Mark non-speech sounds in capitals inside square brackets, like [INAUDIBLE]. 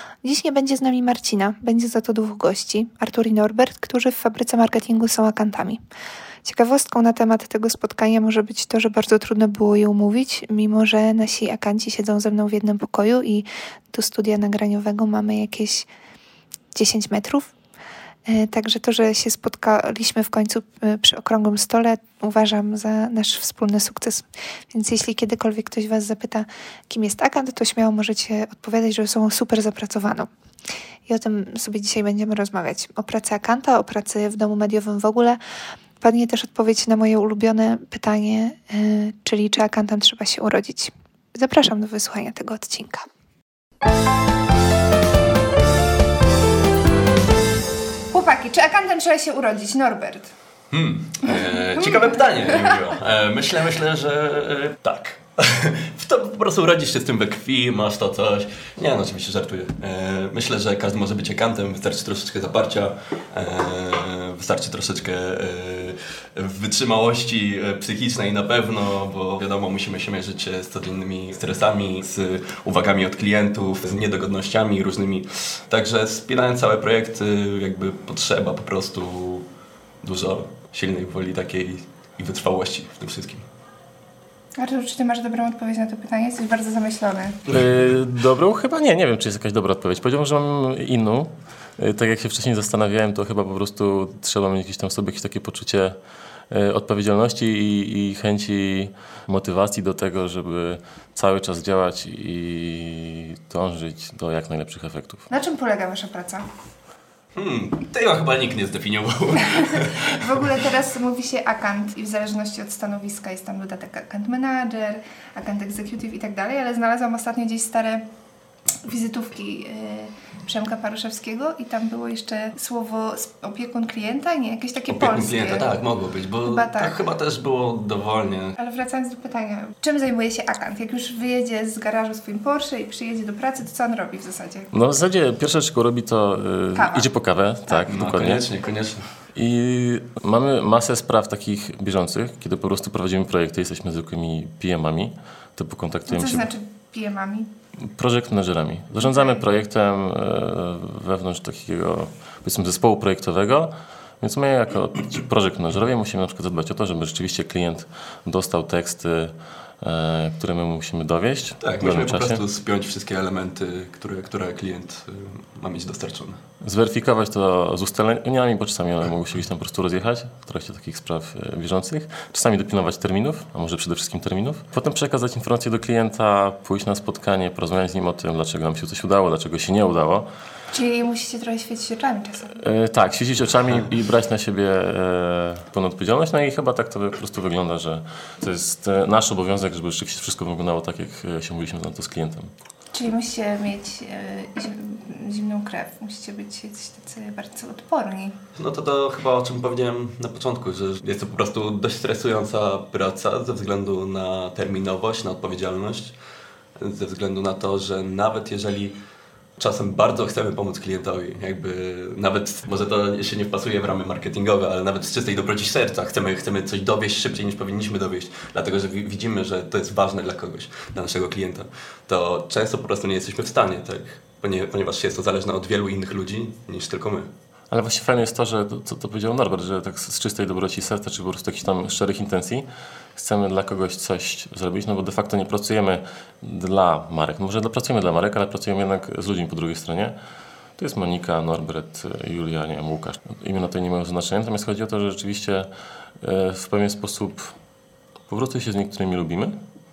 Dziś nie będzie z nami Marcina, będzie za to dwóch gości, Artur i Norbert, którzy w fabryce marketingu są akantami. Ciekawostką na temat tego spotkania może być to, że bardzo trudno było je umówić, mimo że nasi akanci siedzą ze mną w jednym pokoju i do studia nagraniowego mamy jakieś 10 metrów, także to, że się spotkaliśmy w końcu e, przy okrągłym stole, uważam za nasz wspólny sukces. Więc jeśli kiedykolwiek ktoś Was zapyta, kim jest akant, to śmiało możecie odpowiadać, że są super zapracowaną. I o tym sobie dzisiaj będziemy rozmawiać. O pracy akanta, o pracy w domu mediowym w ogóle. Padnie też odpowiedź na moje ulubione pytanie, e, czyli czy akantem trzeba się urodzić. Zapraszam do wysłuchania tego odcinka. Chłopaki, czy akantem trzeba się urodzić? Norbert. Hmm, e, ciekawe pytanie. E, myślę, myślę, że e, tak. [LAUGHS] to po prostu urodzisz się z tym we krwi, masz to coś. Nie, no oczywiście żartuję. E, myślę, że każdy może być akantem, wystarczy troszeczkę zaparcia, e, wystarczy troszeczkę e, wytrzymałości e, psychicznej na pewno, bo wiadomo, musimy się mierzyć z codziennymi stresami, z uwagami od klientów, z niedogodnościami różnymi. Także wspierając całe projekty, jakby potrzeba po prostu dużo silnej woli takiej i wytrwałości w tym wszystkim. Artur, czy ty masz dobrą odpowiedź na to pytanie? Jesteś bardzo zamyślony. Yy, dobrą? Chyba nie. Nie wiem, czy jest jakaś dobra odpowiedź. Powiedziałbym, że mam inną. Yy, tak jak się wcześniej zastanawiałem, to chyba po prostu trzeba mieć jakieś tam sobie jakieś takie poczucie yy, odpowiedzialności i, i chęci motywacji do tego, żeby cały czas działać i dążyć do jak najlepszych efektów. Na czym polega wasza praca? Hmm, tego chyba nikt nie zdefiniował. [LAUGHS] w ogóle teraz mówi się akant i w zależności od stanowiska jest tam dodatek akant manager, akant executive i tak dalej, ale znalazłam ostatnio gdzieś stare wizytówki y, Przemka Paruszewskiego i tam było jeszcze słowo opiekun klienta, nie? Jakieś takie opiekun polskie. klienta, tak, mogło być, bo chyba, tak. chyba też było dowolnie. Ale wracając do pytania, czym zajmuje się akant? Jak już wyjedzie z garażu swoim Porsche i przyjedzie do pracy, to co on robi w zasadzie? No w zasadzie pierwsze, czego robi, to yy, idzie po kawę, tak, tak no, dokładnie. Koniecznie, koniecznie. I mamy masę spraw takich bieżących, kiedy po prostu prowadzimy projekty, jesteśmy zwykłymi PM-ami, typu kontaktujemy co się... Co znaczy PM-ami? Projekt managerami. Zarządzamy projektem e, wewnątrz takiego, powiedzmy, zespołu projektowego, więc my jako projekt managerowie musimy na przykład zadbać o to, żeby rzeczywiście klient dostał teksty, które my musimy dowieść. Tak, musimy po prostu spiąć wszystkie elementy, które, które klient e, ma mieć dostarczone. Zweryfikować to z ustaleniami, bo czasami one mogą się gdzieś tam po prostu rozjechać w trakcie takich spraw bieżących. Czasami dopilnować terminów, a może przede wszystkim terminów. Potem przekazać informacje do klienta, pójść na spotkanie, porozmawiać z nim o tym, dlaczego nam się coś udało, dlaczego się nie udało. Czyli musicie trochę świecić oczami czasem. E, tak, świecić oczami i brać na siebie e, pełną odpowiedzialność. No i chyba tak to po prostu wygląda, że to jest e, nasz obowiązek, żeby rzeczywiście wszystko wyglądało tak, jak e, się mówiliśmy na to z klientem. Czyli musicie mieć e, zimną krew, musicie być tacy bardzo odporni. No to to chyba o czym powiedziałem na początku, że jest to po prostu dość stresująca praca ze względu na terminowość, na odpowiedzialność, ze względu na to, że nawet jeżeli czasem bardzo chcemy pomóc klientowi. Jakby nawet, może to się nie wpasuje w ramy marketingowe, ale nawet z czystej dobroci serca chcemy, chcemy coś dowieść szybciej niż powinniśmy dowieść, dlatego że widzimy, że to jest ważne dla kogoś, dla naszego klienta. To często po prostu nie jesteśmy w stanie, tak? Ponieważ jest to zależne od wielu innych ludzi niż tylko my. Ale właśnie fajne jest to, że to, to powiedział Norbert, że tak z czystej dobroci serca, czy po prostu jakichś tam szczerych intencji chcemy dla kogoś coś zrobić, no bo de facto nie pracujemy dla marek. No może pracujemy dla marek, ale pracujemy jednak z ludźmi po drugiej stronie. To jest Monika, Norbert, Julia, nie wiem, Łukasz. Imiona to nie mają znaczenia, natomiast chodzi o to, że rzeczywiście e, w pewien sposób po prostu się z niektórymi lubimy,